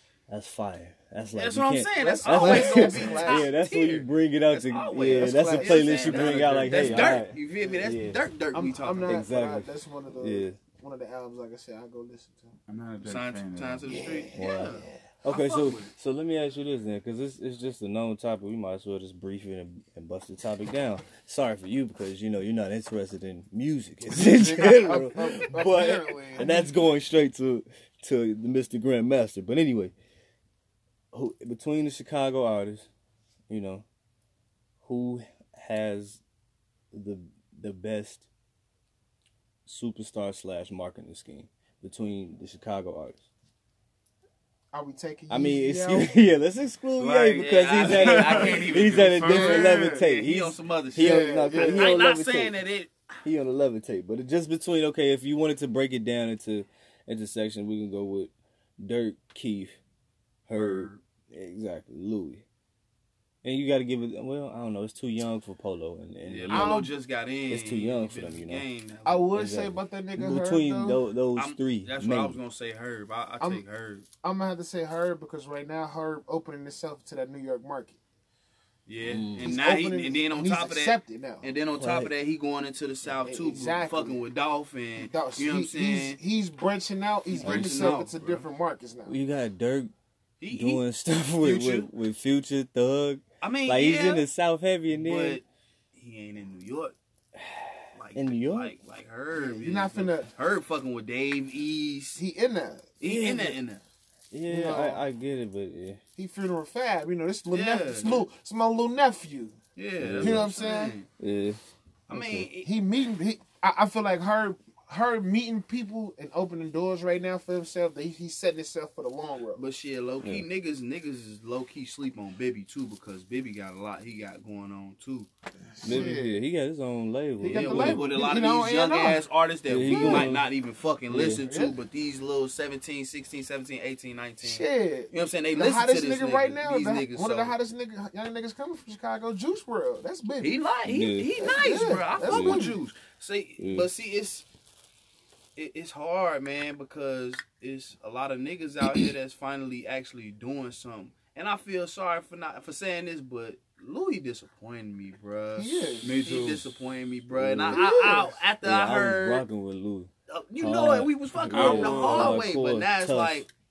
That's fire. That's like that's you what I'm can't- saying. That's, that's always like- gonna be Yeah, top yeah, that's when you tier. bring it out That's to. always- yeah, that's that's, classic. a playlist you That's bring out like, That's hey, dirt. all right. You feel me? That's Yeah. dirt, dirt. we I'm, talking I'm not. about. Exactly. I, that's one of the Yeah. one of the albums. Like I said, I go listen to. I'm not a big fan Sign, sign of that. to the street. Yeah. Okay, I fuck so with it. so let me ask you this then, because it's it's just a known topic. We might as well just brief it and, and bust the topic down. Sorry for you because you know you're not interested in music in general, but Apparently. and that's going straight to to the Mr. Grandmaster. But anyway, who between the Chicago artists, you know, who has the the best superstar slash marketing scheme between the Chicago artists? Are we taking? I mean, Yeezy excuse, yeah, let's exclude Like, Ye because yeah, he's I- at I a, can't even he's at a confirm. different Yeah, levitate. He He's on some other he shit. on, no, Yeah, he yeah. on I'm not levitate. saying that it. He on the levitate, but it just between okay, if you wanted to break it down into into section, we can go with Dirk, Keith, Herb, exactly, Louis, and you got to give it. Well, I don't know, it's too young for Polo, and, and Yeah, I Lolo don't- just got in. It's too young for Been them, you the know. game now. I would Exactly. say, but that nigga between Herb, though, tho- those I'm- three, That's maybe. what I was gonna say. Herb. I, I I'm- take Herb. I'm gonna have to say Herb because right now Herb opening himself to that New York market. Mm. Yeah. He's And now he, opening- and then on he's top of that, accepted now. and then on top of that, he going into the South too, Exactly. fucking with Dolphin. That was- you know what I'm he- he's- saying? He's, branching out. He's getting branching himself out, into bro. different markets now. you got Dirk He, he- doing stuff with, Future. with with Future Thug, I mean, like yeah, he's in the South heavy, and then. but he ain't in New York. Like, In New York? like, like Herb. You're is. not finna. Herb fucking with Dave East. He in there. He Yeah, in there, but- in there. Yeah, You know? I, I get it, but yeah. He funeral fab. You know this little Yeah. nephew. This little, it's my little nephew. Yeah, You that's know what I'm saying? yeah. I mean, it- He meeting. He, I, I feel like Herb. Herb meeting people and opening doors right now for himself. That he, he's setting himself for the long run. but shit, low key niggas, niggas is low key sleep on Bibby too because Bibby got a lot he got going on too. Maybe, yeah, he got his own label. He got Yeah, the with, label. with a lot You of know, these A&R. young ass artists that Yeah, he we got- might not even fucking listen to, Yeah. but these little 17, 16, 17, 18, 19. Shit. You know what I'm saying? They the listen hottest to this nigga nigga, right now, These the, niggas, one of so- the hottest nigga, young niggas coming from Chicago, Juice World. That's big. He like he, Yeah. he nice, Yeah, bro. I that's fuck good. with Juice. See, Yeah. but see, it's it, it's hard, man, because it's a lot of niggas out here that's finally actually doing something. And I feel sorry for not for saying this, but Louis disappointed me, bro. He is. Me He too. disappointed me, bro. And I, He I, is. I after yeah, I heard, was rocking with Lou. uh, you know it, hard. we was fucking Yeah, out in the hard, hardway, core, but now it's oh, tough, like,